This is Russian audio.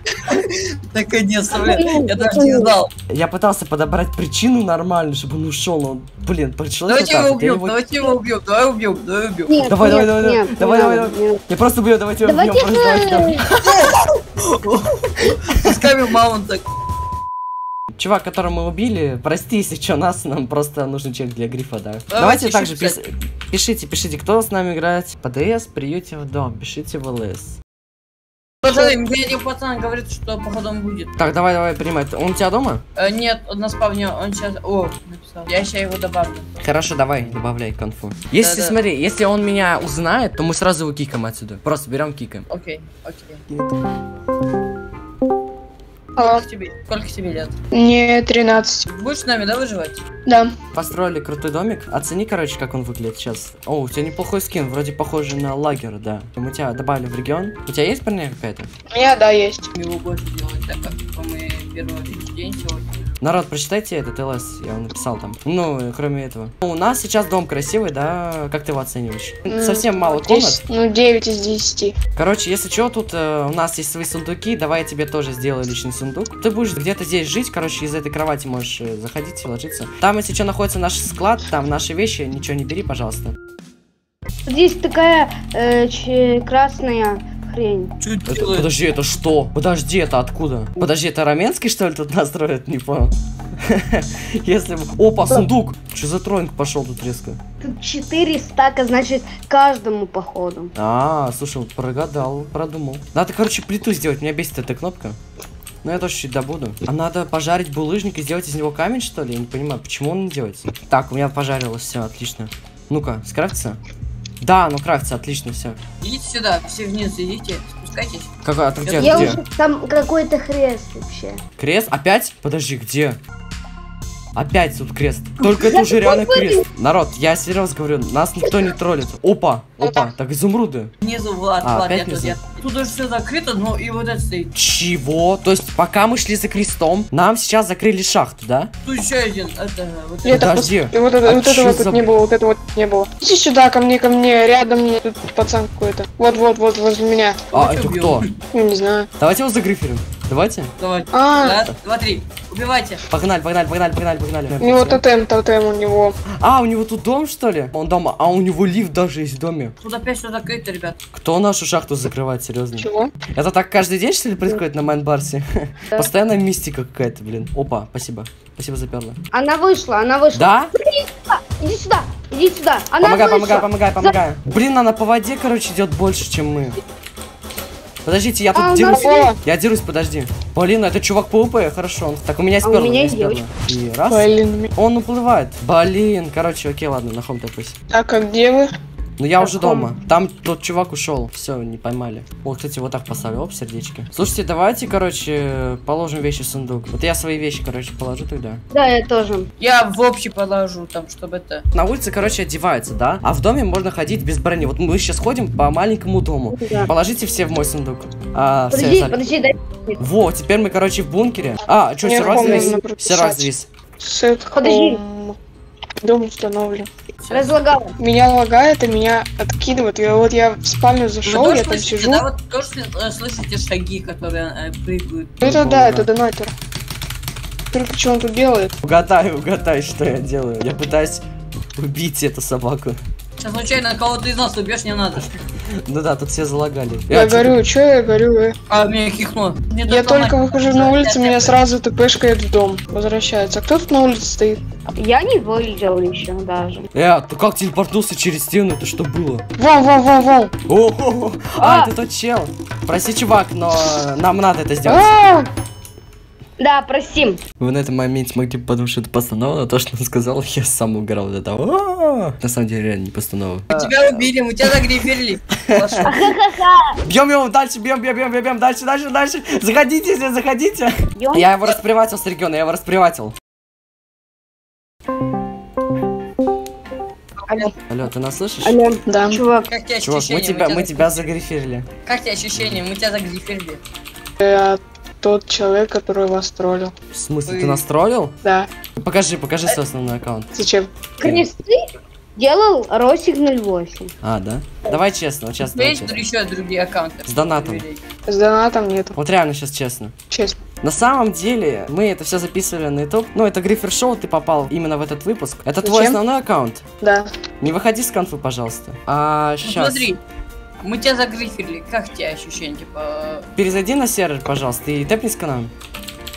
Наконец-то, блин, я даже не знал. Я пытался подобрать причину нормальную, чтобы он ушел, но, блин, вот Давайте его убьем, давайте его убьем, давай убьем, давай убьем. Давай, давай, давай, давай, давай. Я просто убью, давайте его убьем, Давайте просто. Пускай маунта. Чувак, которого мы убили, прости, если что, нас, нам просто нужен человек для грифа, да. Давайте Давайте также пис- пишите, пишите, кто с нами играет. ПДС, приюте в дом, пишите в ЛС. Пацаны, мне один пацан говорит, что походу он будет. Так, давай, давай, принимай. Он у тебя дома? Э, нет, он на спавне, он сейчас... О, написал. Я сейчас его добавлю. Хорошо, давай, добавляй конфу. Если, Да-да. смотри, если он меня узнает, то мы сразу его кикаем отсюда. Просто берем кикаем. Окей, окей. Алло. Сколько тебе, сколько тебе лет? Мне 13. Будешь с нами, да, выживать? Да. Построили крутой домик. Оцени, короче, как он выглядит сейчас. О, у тебя неплохой скин, вроде похожий на лагер, да. Мы тебя добавили в регион. У тебя есть броня какая-то? У меня, да, есть. Его больше делать, так как мы первый день сегодня. Народ, прочитайте этот ЛС, я вам написал там. Ну, кроме этого. У нас сейчас дом красивый, да? Как ты его оцениваешь? М, Совсем мало комнат. 10, ну, 9 из 10. Короче, если что, тут э, у нас есть свои сундуки, давай я тебе тоже сделаю личный сундук. Ты будешь где-то здесь жить, короче, из этой кровати можешь э, заходить и ложиться. Там, если что, находится наш склад, там наши вещи, ничего не бери, пожалуйста. Здесь такая э, красная хрень. Что Это- делает? подожди, это что? Подожди, это откуда? Подожди, это Раменский, что ли, тут настроит? Не понял. Если... бы- Опа, сундук! Что за тройнг пошел тут резко? Тут 4 стака, значит, каждому походу. А, слушай, прогадал, продумал. Надо, короче, плиту сделать, меня бесит эта кнопка. Но я тоже чуть добуду. А надо пожарить булыжник и сделать из него камень, что ли? Я не понимаю, почему он не делается. Так, у меня пожарилось, все, отлично. Ну-ка, скрафтится? Да, ну крафтится, отлично, все. Идите сюда, все вниз идите, спускайтесь. Как, а ты где, Я где? уже там какой-то хрест вообще. Крест? Опять? Подожди, где? Опять тут крест. Только это уже реально крест. Народ, я серьезно говорю, нас никто не троллит. Опа, опа, так изумруды. Внизу, Влад, А, Влад, я тут, я... Тут уже все закрыто, но и вот это стоит. Чего? То есть, пока мы шли за крестом, нам сейчас закрыли шахту, да? Тут еще один, это, вот Нет, это. Подожди. И вот, это, А вот этого за- тут не было, вот этого вот не было. Иди сюда, ко мне, ко мне, рядом тут пацан какой-то. Вот, вот, вот, возле меня. А, это убьем. кто? Ну, не знаю. Давайте его загриферим. Давайте. Давай. А, Раз, два, три. Убивайте. Погнали, погнали, погнали, погнали, погнали. у него тотем, тотем у него. А, у него тут дом, что ли? Он дома. А у него лифт даже есть в доме. Тут опять все закрыто, ребят. Кто нашу шахту закрывает, серьезно? Чего? Это так каждый день, что ли, происходит на Майнбарсе? Да. Постоянная мистика какая-то, блин. Опа, спасибо. Спасибо за перла. Она вышла, она вышла. Да? Иди сюда, иди сюда. Она Помогай, вышла. помогай, помогай, помогай. Блин, она по воде, короче, идет больше, чем мы. Подождите, я тут А, дерусь. О, Я дерусь, подожди. Блин, это чувак ПВП, хорошо. он- Так, у меня А у меня есть. И раз. блин. Он уплывает. Блин, короче, окей, ладно, на хом топись. А как где вы? Ну я уже дома. Там тот чувак ушел. Все, не поймали. О, кстати, вот так поставлю. Оп, сердечки. Слушайте, давайте, короче, положим вещи в сундук. Вот я свои вещи, короче, положу тогда. Да, я тоже. Я в общий положу там, чтобы это... На улице, короче, одеваются, да? А в доме можно ходить без брони. Вот мы сейчас ходим по маленькому дому. Да. Положите все в мой сундук. А, все, Подожди, заль- подожди, дай. Во, теперь мы, короче, в бункере. А, что, прописать. Сервак завис. Сет Подожди. Дом установлен. Разлагала. Меня лагает, и меня откидывает. И вот я в спальню зашел, я там слышите, сижу. да, вот тоже э, слышите шаги, которые э, прыгают. Это Прикольно, да, это донатор. Только что он тут делает? Угадай, угадай, что я делаю. Я пытаюсь убить эту собаку. Сейчас случайно кого-то из нас убьешь, не надо. Ну да, тут все залагали. Я Э, чё говорю, что я говорю, э? А, меня кихнуло. Мне Я только выхожу на улицу, меня сразу тпшкает в дом. Возвращается. А кто тут на улице стоит? Я не вылетел еще даже. Э, ты как телепортнулся через стену? Это что было? Вон, вон, вон, вон. О, а, А! это тот чел. Прости, чувак, но нам надо это сделать. Да, простим. Вы на этом моменте могли бы подумать, что это постанова, но то, что он сказал, я сам угорал до того. На самом деле, реально не постанова. Тебя убили, мы тебя загриферили. Пошел. Бьем его дальше, бьем, бьем, бьем, бьем, дальше, дальше, дальше. Заходите, если заходите. Я его расприватил с региона, я его расприватил. Алло, Алло, ты нас слышишь? алло, Да. чувак. Как тебе Чувак, мы тебя, мы тебя тебя загриферили. Как тебе ощущения? Мы тебя загриферили. Тот человек, который вас троллил. В смысле, Вы- ты настроил? Да. Покажи, покажи свой основной аккаунт. Зачем? Кресты? Делал Росик 08. А, да? Давай честно, вот честно, давай Есть честно. еще другие аккаунты? С донатом. С донатом нету, Вот реально сейчас честно. честно. На самом деле, мы это все записывали на YouTube. Ну, это Грифер Шоу, ты попал именно в этот выпуск. Это твой Зачем? основной аккаунт. Да. Не выходи с конфы, пожалуйста. А Ну, сейчас. смотри, мы тебя загрифили, как тебе ощущение, типа... Перезайди на сервер, пожалуйста, и тэпнись к нам.